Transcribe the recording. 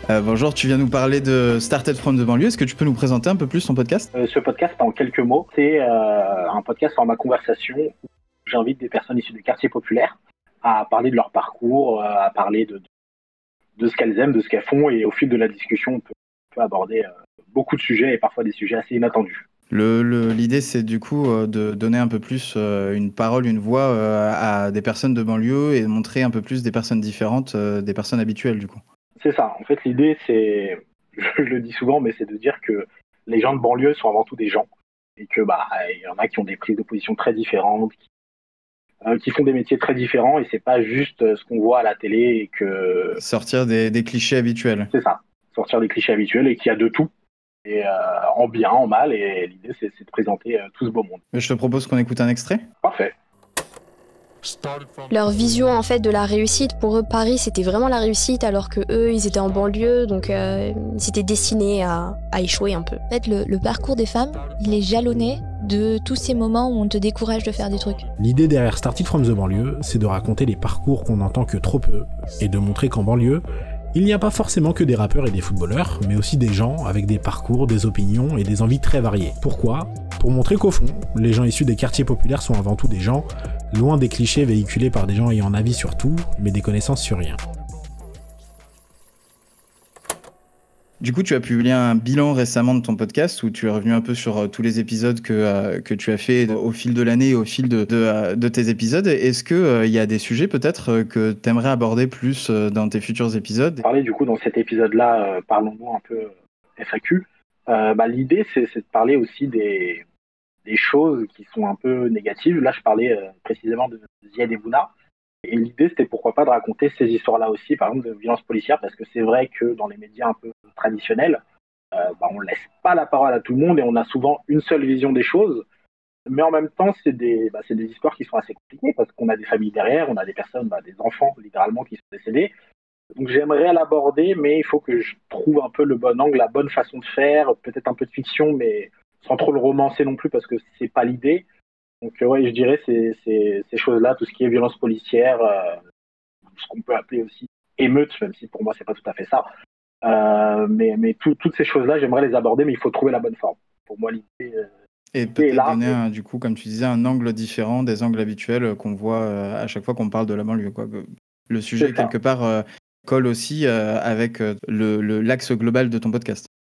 Euh, bonjour, tu viens nous parler de Started from the banlieue. Est-ce que tu peux nous présenter un peu plus ton podcast? Euh, Ce podcast, en quelques mots, c'est euh, un podcast format conversation où j'invite des personnes issues du quartier populaire à parler de leur parcours, à parler de, de ce qu'elles aiment, de ce qu'elles font, et au fil de la discussion, on peut, peut aborder beaucoup de sujets et parfois des sujets assez inattendus. L'idée, c'est du coup euh, de donner un peu plus euh, une parole, une voix euh, à des personnes de banlieue et de montrer un peu plus des personnes différentes, des personnes habituelles du coup. C'est ça. En fait, l'idée, c'est, je le dis souvent, mais c'est de dire que les gens de banlieue sont avant tout des gens et que bah il y en a qui ont des prises de position très différentes, qui, font des métiers très différents et c'est pas juste ce qu'on voit à la télé et que sortir des, des clichés habituels. C'est ça. Sortir des clichés habituels et qu'il y a de tout et, euh, en bien, en mal. Et l'idée, c'est de présenter euh, tout ce beau monde. Je te propose qu'on écoute un extrait. Parfait. Leur vision en fait de la réussite, pour eux Paris c'était vraiment la réussite alors que eux ils étaient en banlieue donc euh, ils étaient destinés à, échouer un peu. En fait le, le, parcours des femmes il est jalonné de tous ces moments où on te décourage de faire des trucs. L'idée derrière Started from the banlieue c'est de raconter les parcours qu'on entend que trop peu et de montrer qu'en banlieue il n'y a pas forcément que des rappeurs et des footballeurs, mais aussi des gens avec des parcours, des opinions et des envies très variées. Pourquoi? Pour montrer qu'au fond, les gens issus des quartiers populaires sont avant tout des gens, loin des clichés véhiculés par des gens ayant avis sur tout, mais des connaissances sur rien. Du coup, tu as publié un bilan récemment de ton podcast où tu es revenu un peu sur euh, tous les épisodes que, euh, que tu as fait au fil de l'année et au fil de, de, euh, tes épisodes. Est-ce qu'il y a des sujets peut-être que tu aimerais aborder plus dans tes futurs épisodes? Parler du coup dans cet épisode-là, parlons-nous un peu FAQ. Bah, L'idée, c'est de parler aussi des, des choses qui sont un peu négatives. Là, je parlais précisément de Ziad et Bouna. Et l'idée, c'était pourquoi pas de raconter ces histoires-là aussi, par exemple, de violence policière, parce que c'est vrai que dans les médias un peu traditionnels, euh, bah, on laisse pas la parole à tout le monde et on a souvent une seule vision des choses. Mais en même temps, c'est des, bah, histoires qui sont assez compliquées parce qu'on a des familles derrière, on a des personnes, bah, des enfants littéralement qui sont décédés. Donc j'aimerais l'aborder, mais il faut que je trouve un peu le bon angle, la bonne façon de faire, peut-être un peu de fiction, mais sans trop le romancer non plus parce que c'est pas l'idée. Donc euh, ouais, je dirais ces, ces, ces choses-là, tout ce qui est violence policière, euh, ce qu'on peut appeler aussi émeute, même si pour moi c'est pas tout à fait ça. Euh, mais mais toutes ces choses-là, j'aimerais les aborder, mais il faut trouver la bonne forme. Pour moi, l'idée. et peut-être donner, du coup, comme tu disais, un angle différent des angles habituels qu'on voit à chaque fois qu'on parle de la banlieue. Quoi. Le sujet, quelque part, colle aussi avec le l'axe global de ton podcast.